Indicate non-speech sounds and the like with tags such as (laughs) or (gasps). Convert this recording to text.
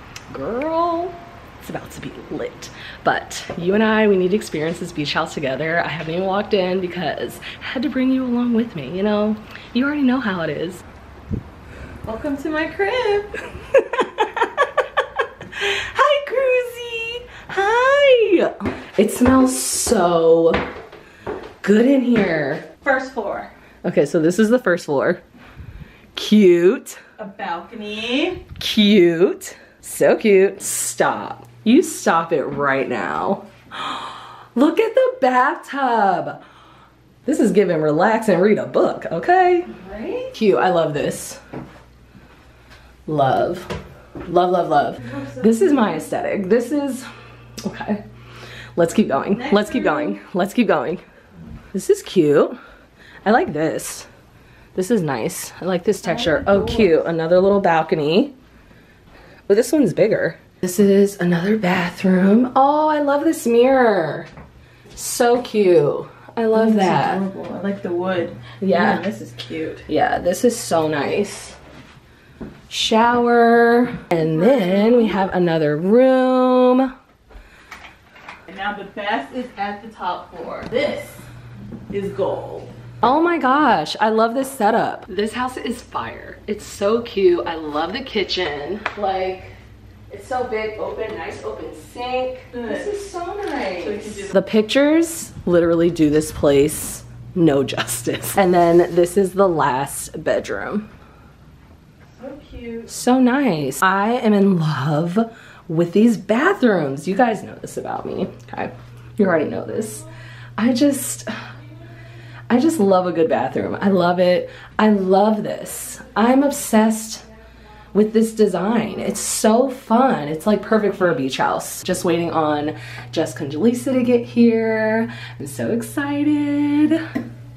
Girl, it's about to be lit. But you and I, we need to experience this beach house together. I haven't even walked in because I had to bring you along with me, you know? You already know how it is. Welcome to my crib. (laughs) (laughs) Hi, Cruzy. Hi. It smells so good in here. First floor. Okay, so this is the first floor. Cute. A balcony. Cute. So cute. Stop. You stop it right now. (gasps) Look at the bathtub. This is giving relax and read a book, okay? Right? Cute, I love this. Love. Love, love, love. This is my aesthetic. This is, okay. Let's keep going. Next Let's keep going. Let's keep going. This is cute. I like this. This is nice. I like this texture. Oh, cute. Another little balcony. But this one's bigger. This is another bathroom. Oh, I love this mirror. So cute. I love that. Adorable. I like the wood. Yeah. Man, this is cute. Yeah, this is so nice. Shower. And then we have another room. And now the best is at the top floor. This is gold. Oh my gosh, I love this setup. This house is fire. It's so cute. I love the kitchen. Like, it's so big, open, nice open sink. This is so So we can nice. The pictures literally do this place no justice. And then this is the last bedroom. So cute. So nice. I am in love with these bathrooms. You guys know this about me. Okay. You already know this. I just I just love a good bathroom. I love it. I love this. I'm obsessed with this design. It's so fun. It's like perfect for a beach house. Just waiting on Jessica and Jaleesa to get here. I'm so excited.